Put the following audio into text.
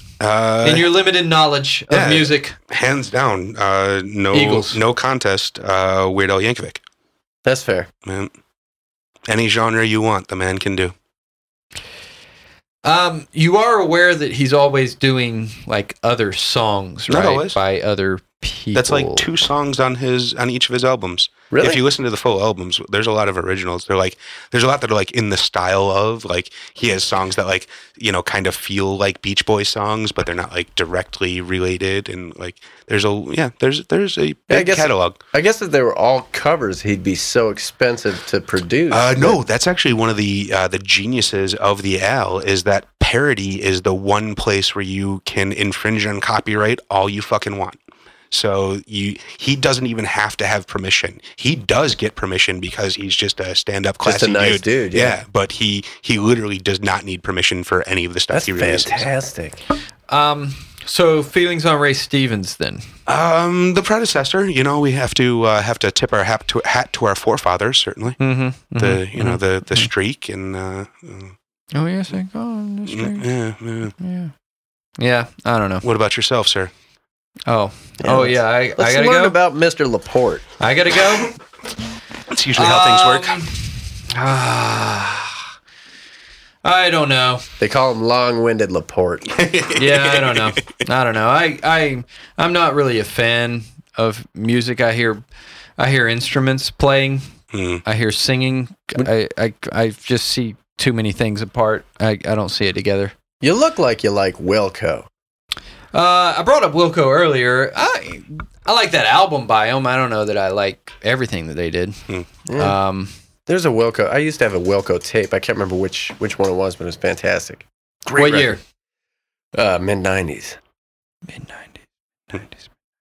Uh, In your limited knowledge of yeah. music, hands down, uh, no Eagles. no contest, uh, Weird Al Yankovic. That's fair. Man. Any genre you want, the man can do. um, you are aware that he's always doing like other songs, Not right? always. By other people. That's like two songs on his on each of his albums. Really? If you listen to the full albums, there's a lot of originals. They're like there's a lot that are like in the style of like he has songs that like you know kind of feel like Beach Boy songs, but they're not like directly related. And like there's a yeah there's there's a big I guess- catalog. I guess if they were all covers, he'd be so expensive to produce. Uh, no, that's actually one of the uh, the geniuses of the Al is that parody is the one place where you can infringe on copyright all you fucking want. So you he doesn't even have to have permission. He does get permission because he's just a stand up classy Just a nice dude, yeah. but he he literally does not need permission for any of the stuff That's he releases. fantastic. Um, so feelings on Ray Stevens then. Um, the predecessor, you know, we have to uh, have to tip our hat to, hat to our forefathers certainly. Mm-hmm. The you know the the streak and uh, mm, Oh yes, I go on the street. yeah, yeah. Yeah. Yeah, I don't know. What about yourself, sir? Oh, Yeah, oh let's- yeah, I, I Let's gotta learn go. about Mr. Laporte. I gotta go. Um, It's usually how things work. Um, ah. I don't know. They call him long-winded Laporte. Yeah, I don't know. I don't know. I I I'm not really a fan of music. I hear I hear instruments playing. Mm. I hear singing. I I, I just see too many things apart. I, I don't see it together. You look like you like Wilco. Uh, I brought up Wilco earlier. I I like that album by him. I don't know that I like everything that they did. Yeah. Um, There's a Wilco. I used to have a Wilco tape. I can't remember which which one it was, but it was fantastic. Great what record. year? Uh, Mid '90s. Mid nineties. Hmm. Nineties.